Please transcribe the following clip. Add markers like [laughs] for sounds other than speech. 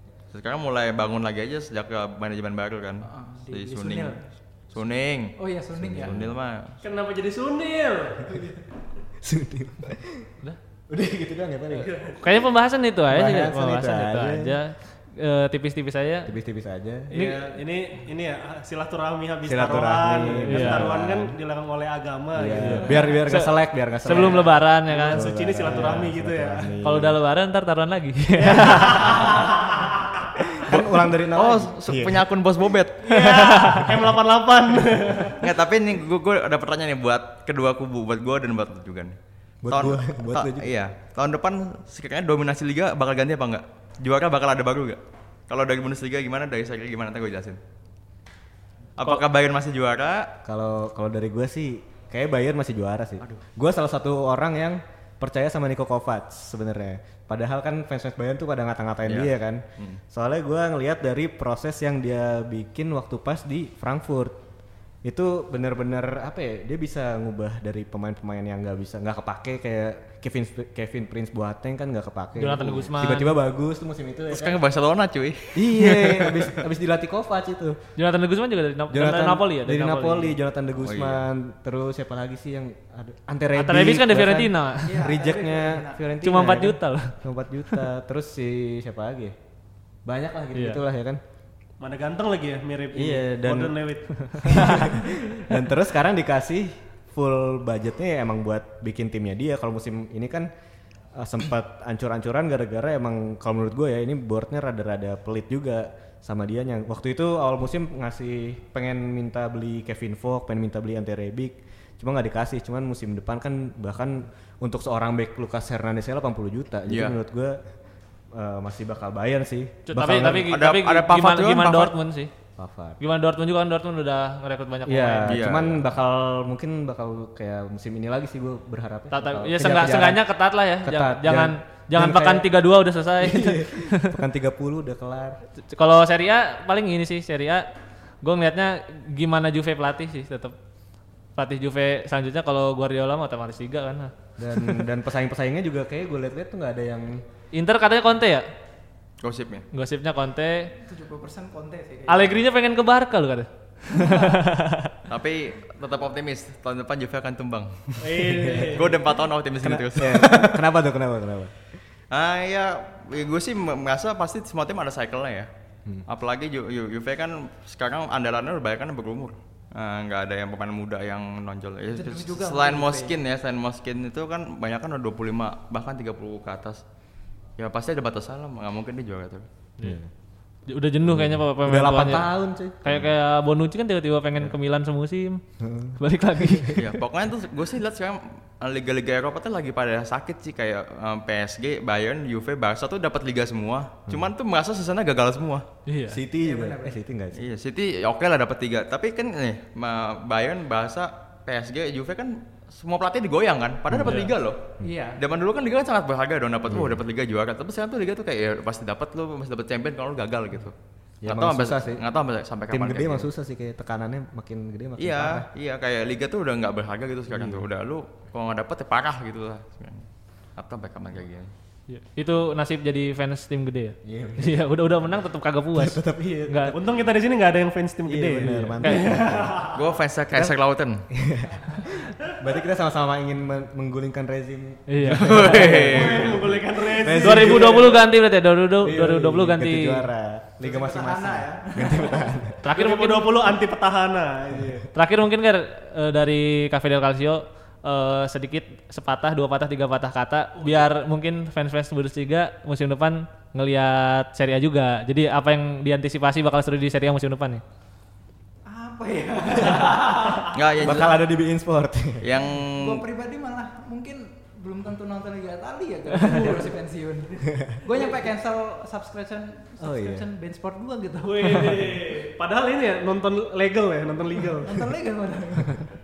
[laughs] Sekarang mulai bangun lagi aja sejak ke manajemen baru kan. Ah, Si di- di Suning. Sunil. Suning. oh iya Suning ya Sunil mah. Kenapa jadi Sunil? Sudah. Udah? Udah gitu kan ya paling. Iya. Kayaknya pembahasan itu aja sih, Pembahasan itu pembahasan itu aja. aja. Eh, tipis-tipis aja. Tipis-tipis aja. Iya, ini ini ya silaturahmi habis Silaturahmi, taruhan. Habis iya. taruhan kan dilarang oleh agama gitu. Iya. Biar biar nggak Se- selek, biar nggak selek. kan, iya. Sebelum lebaran Iya ya kan. Suci ini silaturahmi gitu ya. Silaturahmi. Kalau udah lebaran ntar taruhan lagi. Iya, kan ulang dari nol. Oh, lagi. su- Iya. punya akun Bos Bobet. [laughs] Iya, M88. Nggak, tapi ini gue, gue ada pertanyaan nih buat kedua kubu, buat gue dan buat lu juga nih. Buat Tahun- gua, buat ta- lu juga. Iya, tahun depan sekiranya dominasi liga bakal ganti apa enggak? Juara bakal ada baru enggak? Kalau dari Bundesliga gimana, dari Serie A gimana nanti gue jelasin. Apakah Bayern masih Eh, juara? Kalau kalau dari gue sih kayak Bayern masih juara sih. Gue salah satu orang yang percaya sama Niko Kovac sebenarnya. Padahal kan fans-fans Bayern tuh pada ngata-ngatain Iya. dia kan. Hmm. Soalnya gue ngelihat dari proses yang dia bikin waktu pas di Frankfurt itu bener-bener apa ya dia bisa ngubah dari pemain-pemain yang nggak bisa nggak kepake kayak Kevin Kevin Prince Boateng kan nggak kepake Jonathan Guzman. tiba-tiba bagus tuh musim itu ya Terus kan? kan ke Barcelona eh. cuy. iya abis abis dilatih Kovac itu [laughs] Jonathan Guzman juga dari, Nap- Jonathan dari Napoli ya? Dari, Napoli, Jonathan de Guzman, terus siapa lagi sih yang ada Ante Rebic. Ante Rebic kan dari bahkan Fiorentina. Iya, Rejectnya Ante Rebic Fiorentina. Cuma 4 ya kan? juta loh. Cuma 4 juta. terus si siapa lagi? ya? Banyak lah gitu gitulah ya kan. Mana ganteng lagi ya mirip ini, Iya, dan- Gordon Lewitt. [laughs] [laughs] Dan terus sekarang dikasih full budgetnya ya emang buat bikin timnya dia. Kalau musim ini kan eh, sempat ancur-ancuran gara-gara emang kalau menurut gue ya ini boardnya rada-rada pelit juga sama dianya. Waktu itu awal musim ngasih pengen minta beli Kevin Vogt, pengen minta beli Ante Rebic, cuma nggak dikasih. Cuman musim depan kan bahkan untuk seorang back Lucas Hernandez aja 80 juta. Jadi Iya. menurut gue eh, masih bakal bayar sih. Cuk, Bakal tapi nge- tapi, Ada- tapi ada Pavard gimana, juga kan, gimana Pavard. Dortmund sih? Pavard. Gimana Dortmund juga kan Dortmund udah ngerekrut banyak Iya, pemain. Iya. cuman bakal mungkin bakal kayak musim ini lagi sih gue berharapnya. Ta- ta- bakal ya kejar-kejaran. sengga- seenggaknya ketat lah ya. Ketat, Jangan jangan, jangan- jangan pekan kayak- 32 udah selesai. [laughs] Pekan 30 udah kelar. Kalau Serie A paling ini sih Serie A gue ngelihatnya gimana Juve pelatih sih tetap pelatih Juve selanjutnya kalau Guardiola mah otomatis tiga kan. Dan dan pesaing-pesaingnya juga kayak gue liat-liat tuh nggak ada yang Inter katanya Conte ya? Gosipnya. Gosipnya Conte. 70% konten sih kayaknya. Allegri-nya pengen ke Barca loh katanya. Tapi tetap optimis, tahun depan Juve akan tumbang. Iya. gue udah 4 tahun optimis gitu terus. iya. [laughs] Ya, kenapa tuh kenapa kenapa? Ah ya, gue sih me- merasa pasti semua tim ada cycle-nya ya. Hmm. Apalagi Ju- Ju- Juve kan sekarang andalannya udah banyak kan yang berumur. Ah, nggak ada yang pemain muda yang nonjol. Ya, Itu se- juga selain sama Juve. Moskin ya, selain Moskin itu kan banyak kan udah 25 bahkan 30 ke atas. Ya pasti ada batasan lah, nggak mungkin dia juara [laughs] tuh. Udah jenuh kayaknya pemain Udah 8 tuanya. tahun cuy. Kayak kayak Bonucci kan tiba-tiba pengen ke Milan semusim. Balik [laughs] lagi. ya pokoknya tuh gue sih lihat sekarang eh, liga-liga Eropa tuh lagi pada sakit sih kayak eh, PSG, Bayern, Juve, Barca tuh dapat liga semua. Hmm. Cuman tuh merasa sisanya gagal semua. iya. City juga. Eh City enggak sih? Iya, City ya oke lah dapat tiga. Tapi kan nih, ma- Bayern, Barca, PSG, Juve kan semua pelatih digoyang kan. Padahal dapat liga loh. iya Zaman dulu kan liga kan sangat Iya. berharga dong dapat, wah dapat liga juara. Tapi sekarang tuh liga tuh kayak ya, pasti dapat lo masih dapat champion kalau lo gagal gitu. Ya, Nggak emang sampai- susah sih. nggak tahu sampai, sampai Tim kapan gede kayak emang gitu. susah sih kayak tekanannya makin gede makin Iya, parah. Iya. iya kayak liga tuh udah nggak berharga gitu sekarang tuh. Udah lu kalau nggak dapet ya parah gitu lah. sekarang. Atau sampai kapan kayak gini? Iya. Itu nasib jadi fans tim gede ya? Iya. Iya, udah udah menang tetap kagak [laughs] puas. tetap iya. Enggak. Untung kita di sini nggak ada yang fans tim Iya gede. benar, Iya. mantap. Gue fansnya Kaiser Lauten. Iya. Berarti kita sama-sama ingin men- menggulingkan rezim. Iya. Membolehkan [laughs] Reds. 2020 ganti berarti ya? 2020, Iya, 2020 ganti. juara. Liga masing-masing. ya. Terakhir mungkin 2020 anti petahana. Iya. terakhir mungkin Gar, eh, dari Cafe Del Calcio eh, sedikit sepatah, dua patah, tiga patah kata biar mungkin fans-fans Bundesliga musim depan ngelihat Serie A juga. Jadi apa yang diantisipasi bakal seru di Serie A musim depan nih? Apa ya? Hmm. Nggak, yang, Bakal ada di Bein Sport. yang Gua pribadi malah mungkin belum tentu nonton Liga Italia ya [laughs] gara-gara masih pensiun. Gua nyampe cancel subscription Oh, iya. subscription Ben Sport gua gitu. Wih, padahal ini ya nonton legal ya, nonton legal. Nonton Liga malah.